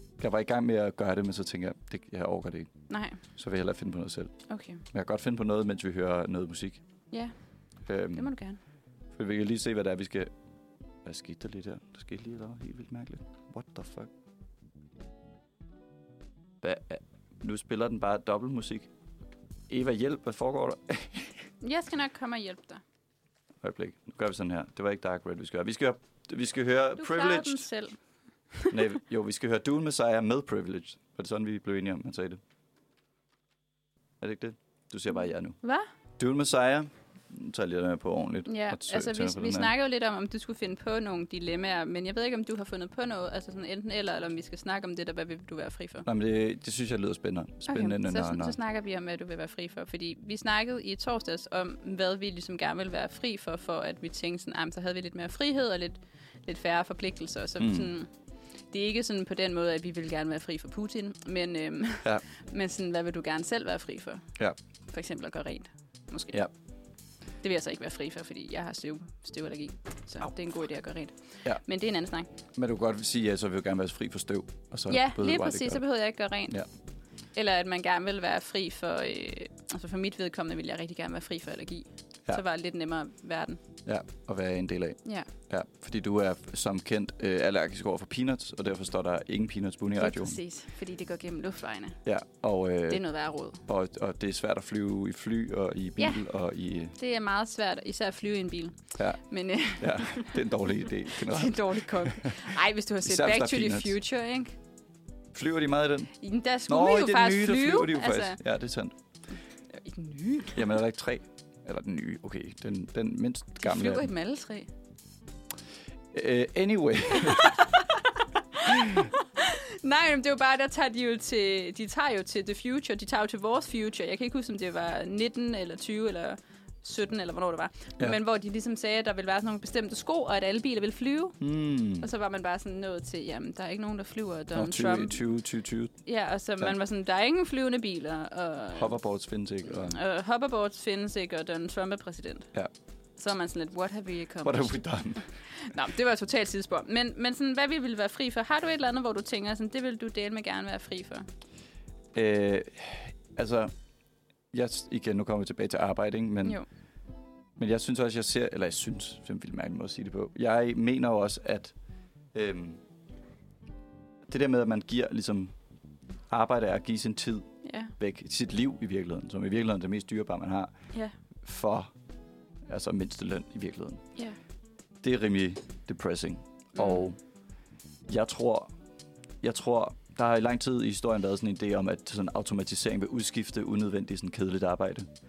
jeg var i gang med at gøre det, men så tænker jeg, det, jeg overgår det ikke. Nej, Så vil jeg hellere finde på noget selv. Men okay. jeg kan godt finde på noget, mens vi hører noget musik. Ja, Øhm, det må du gerne. For vi kan lige se, hvad det er, vi skal... Hvad skete der lige der? Der skete lige noget helt vildt mærkeligt. What the fuck? Hvad er... Nu spiller den bare dobbeltmusik. Eva, hjælp. Hvad foregår der? Jeg skal nok komme og hjælpe dig. Øjeblik. Nu gør vi sådan her. Det var ikke Dark Red, vi skal høre. Vi skal høre, vi skal Du høre klarer den Privileged. selv. Nej, jo, vi skal høre Dune Messiah med Privileged. Var det sådan, vi blev enige om, han sagde det? Er det ikke det? Du siger bare ja nu. Hvad? Dune Messiah. Nu tager jeg lige den her på ordentligt. Ja, og tø- altså tænder på vi, vi den her. snakker jo lidt om, om du skulle finde på nogle dilemmaer, men jeg ved ikke, om du har fundet på noget, altså sådan enten eller, eller om vi skal snakke om det, der hvad vil du være fri for? Nej, men det, det synes jeg lyder spændende. Spændende, okay, så, når, når, så snakker vi om, hvad du vil være fri for, fordi vi snakkede i torsdags om, hvad vi ligesom gerne vil være fri for, for at vi tænkte sådan, ah, men så havde vi lidt mere frihed og lidt, lidt færre forpligtelser, så Mm. mm. sådan, det er ikke sådan på den måde, at vi vil gerne være fri for Putin, men, øhm, Ja. ja. men sådan, hvad vil du gerne selv være fri for? Ja. For eksempel at gøre rent, måske. Ja. Det vil jeg så ikke være fri for, fordi jeg har støv, støvallergi, så Au. det er en god idé at gøre rent. Ja. Men det er en anden snak. Men du kan godt sige, at så vil jeg gerne være fri for støv. Og så Ja, behøver lige du bare præcis. ikke Så gøre behøver jeg ikke gøre rent. Ja. Eller at man gerne vil være fri for... Øh, altså for mit vedkommende ville jeg rigtig gerne være fri for allergi. Ja. Ja. Så var det lidt nemmere verden. det. Ja, at være en del af. Ja, Ja, fordi du er f- som kendt øh, allergisk over for peanuts, og derfor står der ingen peanuts på lige radioen. præcis. Fordi det går gennem luftvejene. Øh. Ja, og, øh, Det er noget værre råd. og, og det er svært at flyve i fly og i bil ja. og i... Det er meget svært, især at flyve i en bil. Ja, Men øh, det ja det er en dårlig idé. er en generelt. dårlig kok. Ej, hvis du har set Især hvis der Back er to the peanuts. Future, ikke? Flyver de meget i den? I den der skulle Nå, vi i jo den faktisk nye, der flyve. Altså, flyver de jo faktisk. Ja, det er sandt. I den nye? De Jamen, er der ikke tre? Eller den nye, okay. Den, den mindst gamle. flyver i af dem alle tre. dem. Øh, anyway. Nej, men det var bare, der tager de jo til, de tager jo til The Future, de tager jo til vores future. Jeg kan ikke huske, om det var 19 eller 20 eller 17, eller hvornår det var. Ja. Ja. Men hvor de ligesom sagde, at der ville være sådan nogle bestemte sko, og at alle biler ville flyve. Hmm. Og så var man bare sådan nået til, jamen, der er ikke nogen, der flyver, og Nå, Donald 20, Trump. 20, 20, 20. Ja, og så Ja. man var sådan, der er ingen flyvende biler, og Hoverboards findes ikke. Og... og hoverboards findes ikke, og Donald Trump er præsident. Ja. Så er man sådan lidt, what have we accomplished? What have we done? Nå, det var totalt sidespor. Men, men sådan, hvad vi ville være fri for? Har du et eller andet, hvor du tænker, sådan, det vil du dele med gerne være fri for? Øh, altså, jeg, igen, nu kommer vi tilbage til arbejde, ikke? men Jo. Men jeg synes også, jeg ser... Eller jeg synes, det er en vildt mærkelig måde at sige det på. Jeg mener jo også, at... Øhm, det der med, at man giver ligesom arbejde er at give sin tid Ja. væk, sit liv i virkeligheden, som i virkeligheden er det mest dyrebare, man har, Ja. for altså mindste løn i virkeligheden. Ja. Det er rimelig depressing. Mm. Og Mm. jeg tror, jeg tror, der har i lang tid i historien været sådan en idé om, at sådan automatisering vil udskifte unødvendigt sådan kedeligt arbejde.